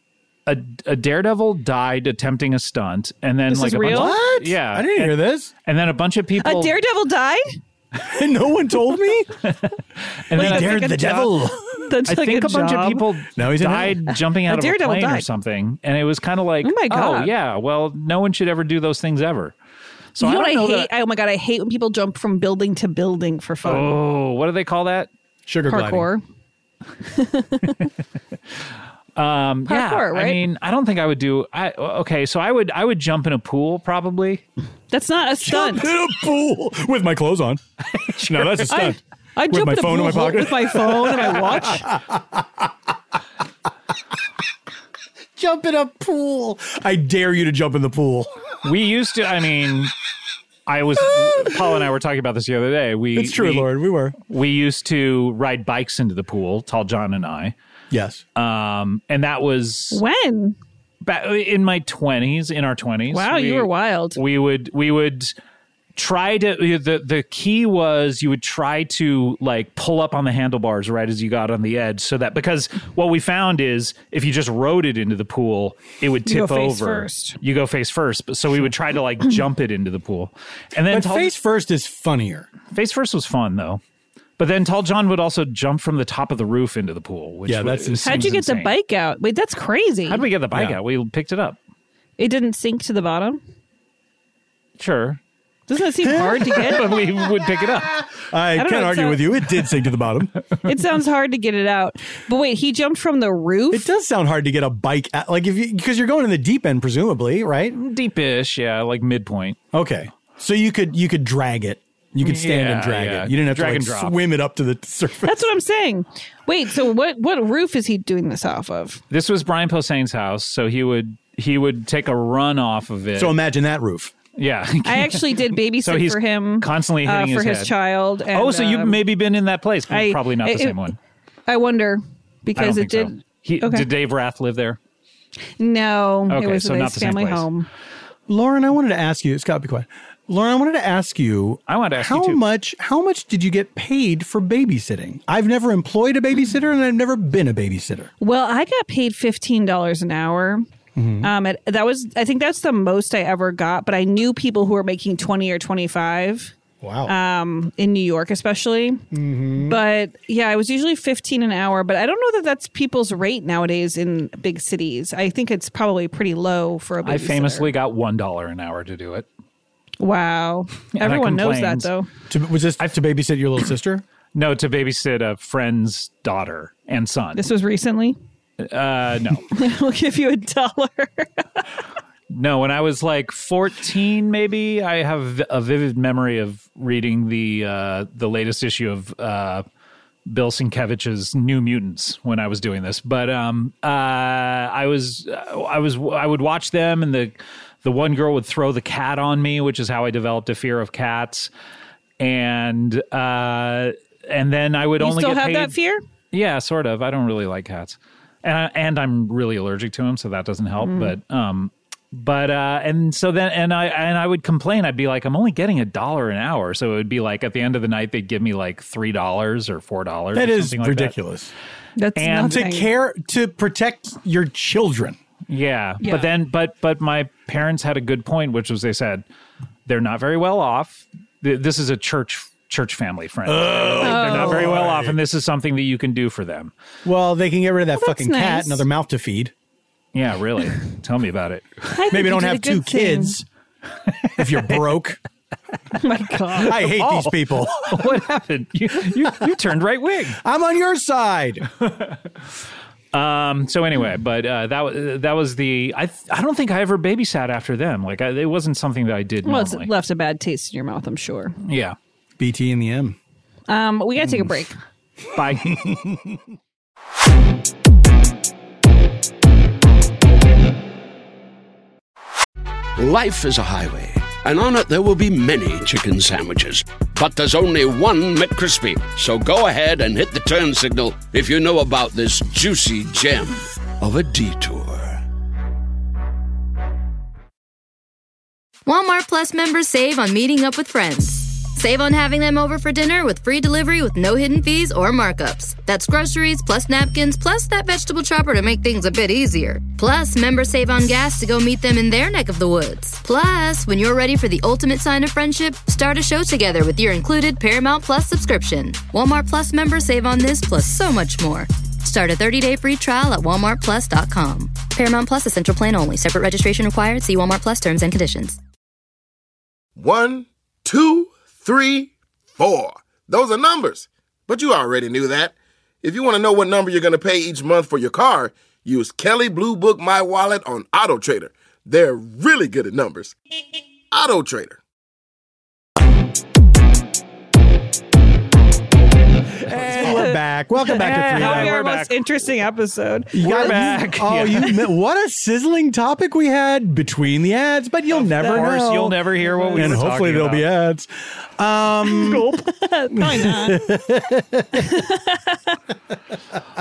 a, a daredevil died attempting a stunt, and then This like is a real? bunch, What? yeah, I didn't hear this, and then a bunch of A people, daredevil died. and no one told me. and then Wait, I- uh, dare- Dared like the a job. devil. That's I like think a, bunch of job. people Now he's in died jumping out of a daredevil plane or died. something, and it was kind of like, Oh my God. yeah, well, no one should ever do those things ever. So you know I what I don't know hate? that- oh my god, I hate when people jump from building to building for fun. oh, what do they call that? Sugar gliding. Parkour. Um, yeah, Parkour, I right? mean, I don't think I would do. I okay, so I would I would jump in a pool probably. That's not a stunt. in a pool with my clothes on. No, that's a I, stunt. I With jump my in a phone in pool my pocket. with my phone and my watch. jump in a pool. I dare you to jump in the pool. We used to. I mean, I was Paul and I were talking about this the other day. We It's true, we, Lauren. We were. We used to ride bikes into the pool, Tall John and I, Yes. um, and that was When? back in my twenties, in our twenties. Wow, you were wild. We would we would try to the the key was you would try to like pull up on the handlebars right as you got on the edge so that because what we found is if you just rode it into the pool it would You go tip face over first. you go face first but so we would try to like jump it into the pool and then but tall, face first is funnier. face first was fun though but then tall john would also jump from the top of the roof into the pool which Yeah, wa- that's seems How'd you get the insane. bike out? Wait, that's crazy. how did we get the bike Yeah. out we picked it up it didn't sink to the bottom. sure Doesn't that seem hard to get? but we would pick it up I, don't can't know, argue it's a- with you. It did sink to the bottom. It sounds hard to get it out. But wait, he jumped from the roof. it does sound hard to get a bike at, like if you because you're going in the deep end presumably, right? deepish yeah like midpoint Okay. So you could you could drag it. You could stand and Yeah, drag yeah. it. You didn't have Drag and to like, drop. swim it up to the surface. That's what I'm saying. Wait, so what? What roof is he doing this off of? This was Brian Posehn's house, so he would he would take a run off of it. So imagine that roof. yeah. I actually did babysit So he's for him constantly uh, hitting for his, his head. child. And, oh, so you've um, maybe been in that place, but I- probably not the it- same it- one. I wonder I because don't it think did. so. He, okay. Did Dave Rath live there? No, Okay, it was so his not the same family place. home. Lauren, I wanted to ask you, Scott, be quiet. Lauren, I wanted to ask you I wanted to ask you how too. much how much did you get paid for babysitting? I've never employed a babysitter and I've never been a babysitter. Well, I got paid fifteen dollars an hour. Mm-hmm. Um, it, that was I think that's the most I ever got. But I knew people who were making twenty or twenty five. Wow. Mm-hmm. Um, in New York, especially. But yeah, I was usually fifteen an hour. But I don't know that that's people's rate nowadays in big cities. I think it's probably pretty low for a babysitter. I famously got one dollar an hour to do it. wow. I Everyone knows that complained. though. to, was this to babysit your little sister? No, to babysit a friend's daughter and son. This was recently. Uh, no, we'll give you a dollar. No, when I was like 14, maybe I have a vivid memory of reading the uh, the latest issue of uh, Bill Sienkiewicz's New Mutants when I was doing this. But um, uh, I was uh, I was I would watch them, and the the one girl would throw the cat on me, which is how I developed a fear of cats. And uh, and then I would You only still get have paid- that fear? yeah, sort of. I don't really like cats, and I, and I'm really allergic to them, so that doesn't help. Mm. But um, but uh, and so then and I and I would complain. I'd be like, I'm only getting a dollar an hour, so it would be like at the end of the night they'd give me like three dollars or four dollars. That or is something like that. ridiculous. That's And To care to protect your children. Yeah. Yeah. But then, but, but my parents had a good point, which was they said they're not very well off. Th- This is a church, church family friend. they're not very well off. And this is something that you can do for them. Well, they can get rid of that Well, that's fucking cat, nice. another mouth to feed. Yeah, really. Tell me about it. Maybe don't have two kids if you're broke. Oh My God. I hate Oh. these people. what happened? You, you, you turned right wing. I'm on your side. Um, So anyway, but uh, that was that was the I th- I don't think I ever babysat after them. Like I, it wasn't something that I did Well, it's normally. left a bad taste in your mouth, I'm sure. yeah. BT and the M. Um, we gotta take a break. Bye. Life is a highway, and on it there will be many chicken sandwiches. But there's only one McCrispy. So go ahead and hit the turn signal if you know about this juicy gem of a detour. Walmart Plus members save on meeting up with friends. Save on having them over for dinner with free delivery with no hidden fees or markups. That's groceries plus napkins plus that vegetable chopper to make things a bit easier. Plus, members save on gas to go meet them in their neck of the woods. Plus, when you're ready for the ultimate sign of friendship, start a show together with your included Paramount Plus subscription. Walmart Plus members save on this plus so much more. Start a 30-day free trial at walmartplus.com. Paramount Plus essential plan only. Separate registration required. See Walmart Plus terms and conditions. One, two, three, four. Those are numbers. But you already knew that. If you want to know what number you're going to pay each month for your car, use Kelly Blue Book My Wallet on Auto Trader. They're really good at numbers. Auto Trader. And we're back. Welcome back to Free That'll be Hour. our we're most interesting episode. You got- you- back. oh, Yeah. you mi- what a sizzling topic we had between the ads, but you'll never Of course, know. you'll never hear what we and were hopefully there'll talking be ads. Um, Probably not.